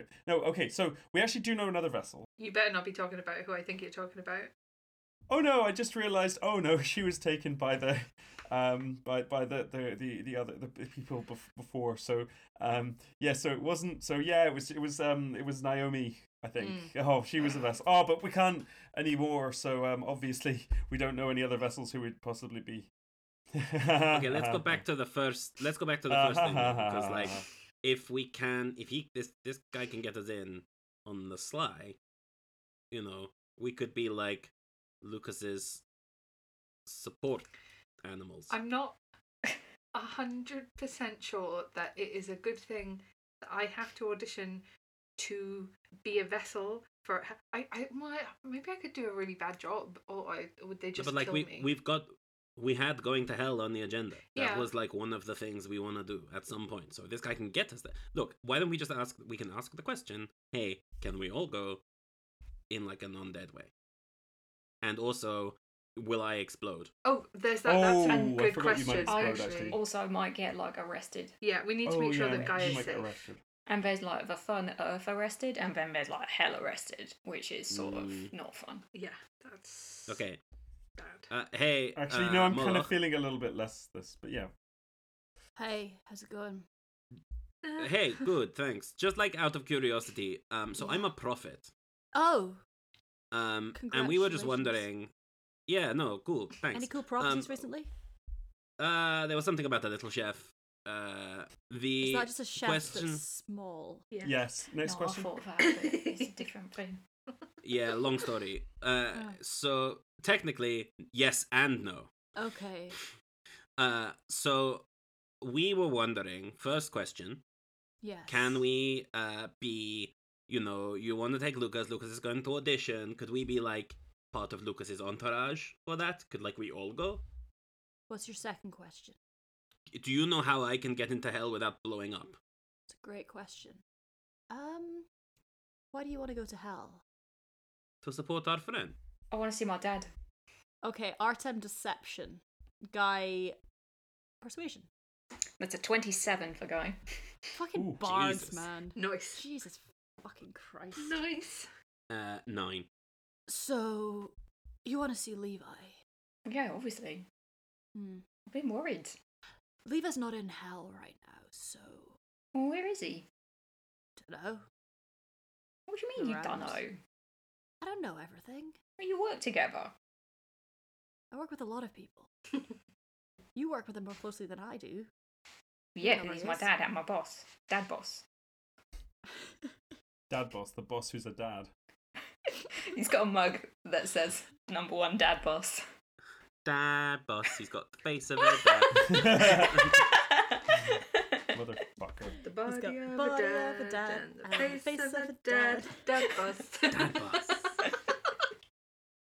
No, okay, so we actually do know another vessel. You better not be talking about who I think you're talking about. Oh no, I just realized. Oh no, she was taken by the, um, by by the the the, the other the people bef- before. So um, yeah, so it wasn't. So yeah, it was it was um it was Naomi. I think. Hmm. Oh, she was a vessel. Oh, but we can't anymore. So um, obviously we don't know any other vessels who would possibly be. Okay, let's go back to the first. Let's go back to the Uh, first thing though, because, like, if we can, if he this this guy can get us in on the sly, you know, we could be like Lucas's support animals. I'm not a hundred percent sure that it is a good thing that I have to audition to be a vessel for. I, I might maybe I could do a really bad job, or I, would they No, just but like kill we me? we've got we had going to hell on the agenda. That Yeah. was like one of the things we want to do at some point. So this guy can get us there. Look, why don't we just ask? We can ask the question. Hey, can we all go in like a non-dead way? And also, will I explode? Oh, there's that. Oh, that's a I good forgot you question. might explode, actually. Also, might get like arrested, Yeah, we need to make sure the guy Oh, you is might get safe. arrested. and there's like the fun Earth arrested, and then there's like Hell arrested, which is sort Mm. of not fun. Yeah, that's Okay. Bad. Uh, hey. Actually, uh, no, I'm kind of Moloch. feeling a little bit less this, but yeah. Hey, how's it going? Hey, good, thanks. Just like out of curiosity, um, so I'm a prophet, Oh, um, and we were just Congratulations. wondering. Yeah, no, cool, thanks. any cool properties Um, recently? Uh, there was something about the little chef. Uh, the Is that just a chef question- that's small? Yeah. Yes. Next No, question. I thought that, but it's a different thing. yeah, long story. Uh, Oh. so technically, yes and no. Okay. Uh, so we were wondering. First question: Yes. Can we uh be? You know, you want to take Lucas. Lucas is going to audition. Could we be like part of Lucas's entourage for that? Could like we all go? What's your second question? Do you know how I can get into hell without blowing up? It's a great question. Um, why do you want to go to hell? To support our friend. I want to see my dad. Okay, Artem deception, guy persuasion. That's a 27 for Guy. Fucking Ooh, Barnes, Jesus. man. Nice. Jesus fucking Christ. Nice. Uh, nine. So, you want to see Levi? Yeah, obviously. Hmm. I've been worried. Levi's not in hell right now, so Well, where is he? don't know. What do you mean you Around. don't know? I don't know everything. Well, you work together. I work with a lot of people. you work with them more closely than I do. Yeah, know 'cause where he's he my is. dad and my boss. Dad boss. Dad boss, the boss who's a dad. He's got a mug that says number one dad boss. Dad boss, he's got the face of a dad. Motherfucker. The body, got of, body a dad, of a dad and the and the face, of, a dad. Dad boss. Dad boss.